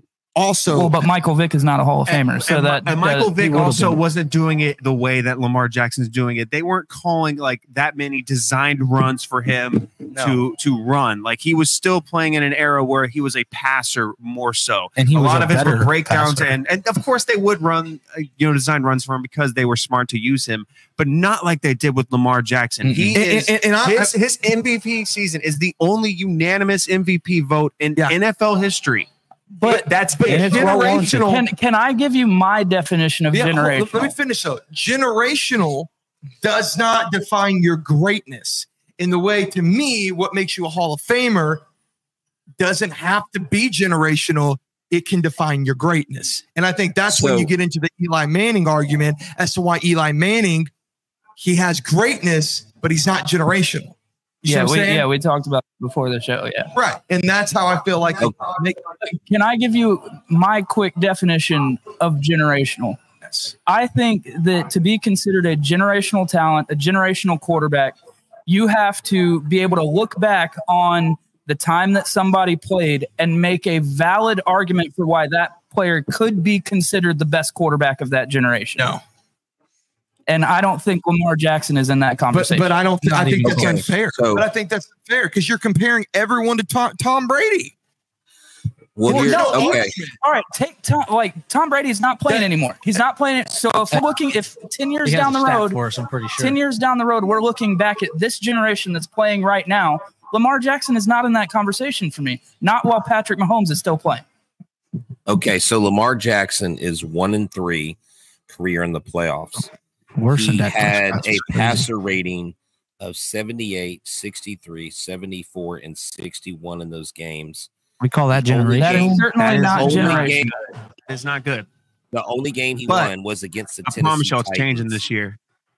also well, but Michael Vick is not a Hall of Famer, so and, Mi- that and Michael that- Vick he would've also been. wasn't doing it the way that Lamar Jackson's doing it. They weren't calling like that many designed runs for him to to run. Like he was still playing in an era where he was a passer more so. And he a was lot of it were better breakdowns, passer. and and of course they would run uh, you know design runs for him because they were smart to use him, but not like they did with Lamar Jackson. He and, is. and, and, and I, his, his MVP season is the only unanimous MVP vote in Yeah. NFL history. But that's big. And it's well warranted. generational. can can I give you my definition of Yeah, hold- let- generational? Let me finish though. Generational does not define your greatness in the way to me what makes you a Hall of Famer doesn't have to be generational. it can define your greatness. And I think that's when So- you get into the Eli Manning argument as to why Eli Manning, he has greatness, but he's not generational. You see yeah, what I'm we, saying? yeah, we talked about it before the show. Yeah. Right. And that's how I feel like Can I give you my quick definition of generational? I think that to be considered a generational talent, a generational quarterback, you have to be able to look back on the time that somebody played and make a valid argument for why that player could be considered the best quarterback of that generation. No. And I don't think Lamar Jackson is in that but conversation. but I don't think I Not think even that's close. unfair. So- but I think that's unfair because you're comparing everyone to Tom, Tom Brady. Well, Well, here- no, okay. all right, take Tom. Like Tom Brady's not playing anymore. He's not playing it. So if we're looking, if ten years He has down a the stat road, for us. I'm pretty sure. 10 years down the road, we're looking back at this generation that's playing right now. Lamar Jackson is not in that conversation for me, not while Patrick Mahomes is still playing. Okay, so Lamar Jackson is one in three career in the playoffs. Oh, Worse he than that. had That's a crazy. passer rating of 78, 63, 74, and 61 in those games. We call that generation. That is certainly That is not only generation. game- It's not good. the only game he But won was against the I Tennessee promise y'all it's Titans. changing this year.